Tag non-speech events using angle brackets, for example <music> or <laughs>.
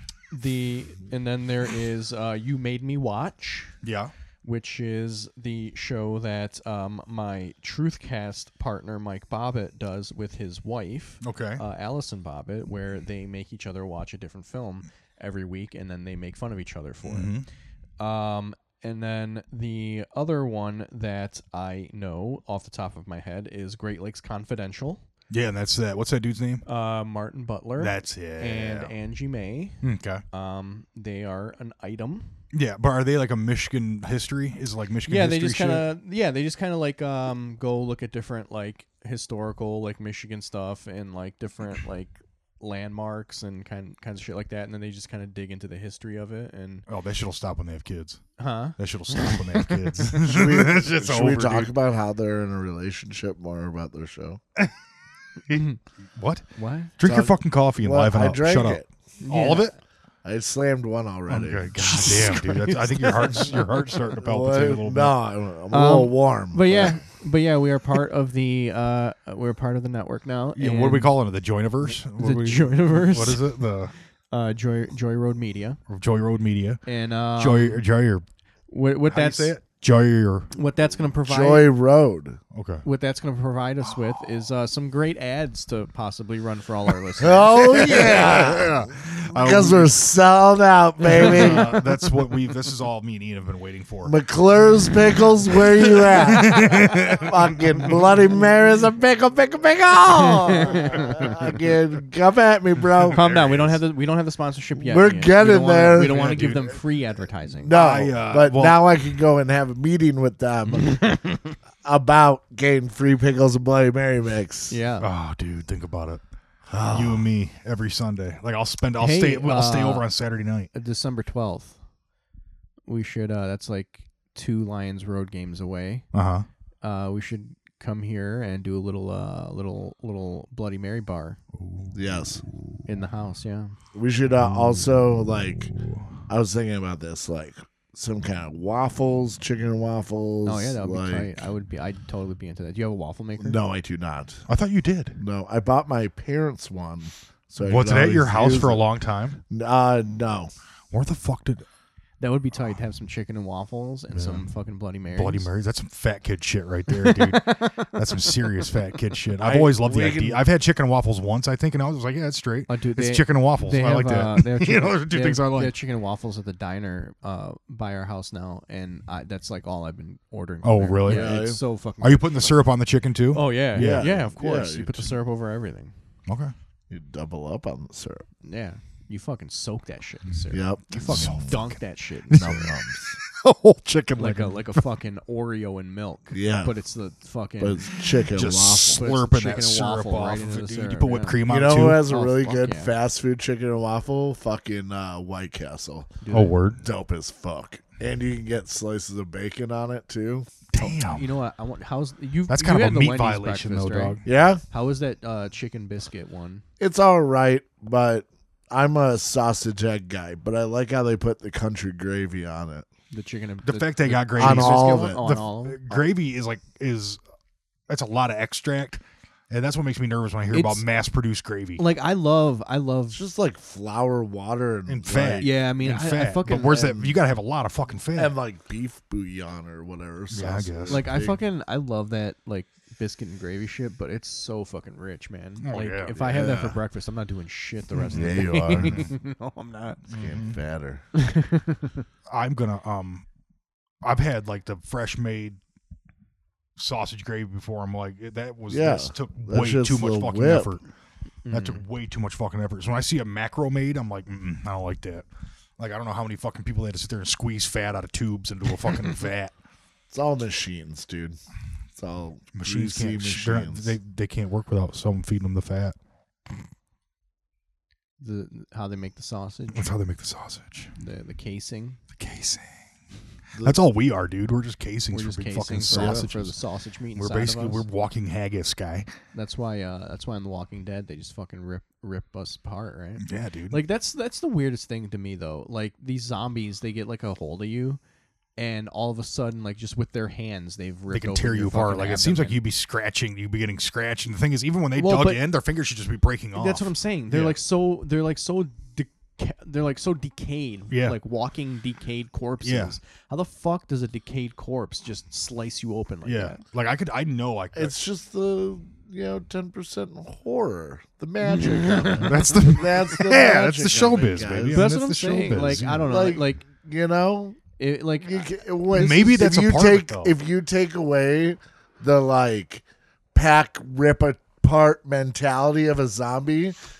the and then there is uh, you made me watch. Yeah. which is the show that um, my Truthcast partner Mike Bobbitt does with his wife, Okay. uh, Allison Bobbitt, where they make each other watch a different film every week, and then they make fun of each other for Mm-hmm. it. Um, and then the other one that I know off the top of my head is Great Lakes Confidential, yeah, that's that. What's that dude's name? uh, Martin Butler, That's it. Hmm, and Angie May. okay. Um, they are an item. Yeah, but are they like a Michigan history? Is it like Michigan? yeah they history just shit? kind of yeah they just kind of like um go look at different like historical like michigan stuff and like different like landmarks and kind kinds of shit like that and then they just kind of dig into the history of it and Oh, that shit'll stop when they have kids. huh That shit'll stop when they have kids. Should we, It's just should we over, talk dude. about how they're in a relationship more about their show? <laughs> What? what Drink your Talk- fucking coffee and Well, liven I up. drank Shut up. it. All of it. I slammed one already. Okay. Oh, <laughs> God damn, dude. That's, I think your heart's your heart's starting to What? palpitate a little bit. No, I'm, I'm a little Um, warm. but yeah but yeah we are part of the uh we're part of the network now Yeah, what do we and calling it? The Joiniverse? What the do we- Joyverse, What is it? The uh joy joy road media Joy Road Media. and uh Joy Joy or what, what how do you that's say it? Joy or what that's gonna provide Joy Road. okay. what that's going to provide us with is uh, some great ads to possibly run for all our <laughs> listeners. <laughs> Oh yeah, I- because we're sold out, <laughs> baby. Uh, that's what we. This is all me and Ian have been waiting for. McClure's pickles, where you at? <laughs> Fucking Bloody Mary's a pickle, pickle, pickle. Fucking come at me, bro. Calm down. We don't have the we don't have the sponsorship yet. We're Ian. we getting don't wanna, there. We don't Yeah, want to give dude. them free advertising. No, I, uh, but well- now I can go and have a meeting with <laughs> them about getting free pickles and Bloody Mary mix. Yeah. Oh, dude, think about it. You and me every Sunday. Like I'll spend. I'll Hey, stay. I'll stay uh, over on Saturday night. Uh, December twelfth. We should. Uh, that's like two Lions road games away. Uh huh. Uh, we should come here and do a little uh little little Bloody Mary bar Yes. in the house. Yeah. We should uh, also like. I was thinking about this, like some kind of waffles, chicken waffles. Oh yeah, that would be like- tight. I would be. I'd totally be into that. Do you have a waffle maker? No, I do not. I thought you did. No, I bought my parents one. So I Was could it at your always house use for a it. long time? Uh, no, Where the fuck did? That would be tight to have some chicken and waffles and some fucking Bloody Marys. Bloody Marys. That's some fat kid shit right there, <laughs> dude. that's some serious fat kid shit. I've I- always loved the we can- idea. I've had chicken and waffles once, I think, and I was like, yeah, it's straight. Oh, dude, it's they- chicken and waffles. They I have, like <laughs> uh, that. they have you chicken- know, those are two they have- things I They have like. chicken and waffles at the diner uh, by our house now, and I, that's like all I've been ordering. from Oh, there. really? Yeah, Really? it's so fucking. Are you putting the syrup on the chicken too? Oh yeah, yeah, Yeah. yeah. Of Yeah, course, you you put the syrup over everything. Okay. <laughs> You double up on the syrup. Yeah, you fucking soak that shit in syrup. Yep. You fucking So dunk that shit in Num syrup. nums. Whole chicken like a like a fucking Oreo in milk. Yeah. but it's the fucking. But it's chicken just waffle. But it's slurping chicken that and syrup waffle off right of into it, the dude. You syrup, put whipped yeah. cream You on know too. who has a Oh, really fuck good yeah. fast food chicken and waffle? Fucking uh, White Castle. dude, oh word. Dope as fuck. And you can get slices of bacon on it too. Damn. You know what? I want. How's you? That's you kind of had a the meat Wendy's violation breakfast, though, right? dog. Yeah, How is that uh, chicken biscuit one? it's all right, but I'm a sausage egg guy. But I like how they put the country gravy on it. The chicken and The fact they got gravy on is- all of biscuit it. one? Oh, the on all of f- it? gravy is like is that's a lot of extract, and that's what makes me nervous when I hear about It's- mass-produced gravy. Like I love, I love. It's just like flour, water, and, In fact, yeah, I mean, and I, fat. I fucking. uh, but where's I- that? You gotta have a lot of fucking fat. and like beef bouillon or whatever. yeah, I sausage. guess. Like I Big- fucking, I love that like biscuit and gravy shit, but it's so fucking rich, man. Oh, like yeah. if I have that for Yeah. breakfast, I'm not doing shit the rest Yeah, of the you day. are. <laughs> no, I'm not. Mm-hmm. Getting fatter. I'm gonna um, I've had like the fresh made sausage gravy before. I'm like it- that was Yeah, this took that's way just too much the fucking whip. effort. That took way too much fucking effort. So when I see a macro made, I'm like, Mm-mm, I don't like that. Like I don't know how many fucking people they had to sit there and squeeze fat out of tubes into a fucking vat. It's all machines, dude. It's all Machines greasy can't sh- they're not- machines. they they can't work without someone feeding them the fat. The how they make the sausage, That's how they make the sausage. the the casing. The casing. That's all we are, dude. We're just casings We're for just big casing fucking for, for the sausages. sausage meat. We're inside of basically us. we're walking haggis, guy. That's why. Uh, that's why in The Walking Dead they just fucking rip rip us apart, right? Mm, Yeah, dude. Like that's that's the weirdest thing to me though. Like these zombies, they get like a hold of you, and all of a sudden, like just with their hands, they've ripped. they can open tear your you apart. fucking Like it seems like abdomen. you'd be scratching, you'd be getting scratched. And the thing is, even when they Well, dug but- in, their fingers should just be breaking off. That's what I'm saying. They're Yeah. like so. They're like so. Deca- they're like so decayed. Yeah. Like walking decayed corpses. Yeah. How the fuck does a decayed corpse just slice you open like yeah, that? like I could, I know, like it's just the you know ten percent horror, the magic. <laughs> of it. that's the That's the <laughs> yeah, that's magic of the it, showbiz, guys. baby. Yeah, That's I mean, what I'm the saying. showbiz, Like you I don't know. Like, Like, you know, it, like You ca- when- Maybe if that's a you part of it, take though. if you take away the like pack rip apart mentality of a zombie.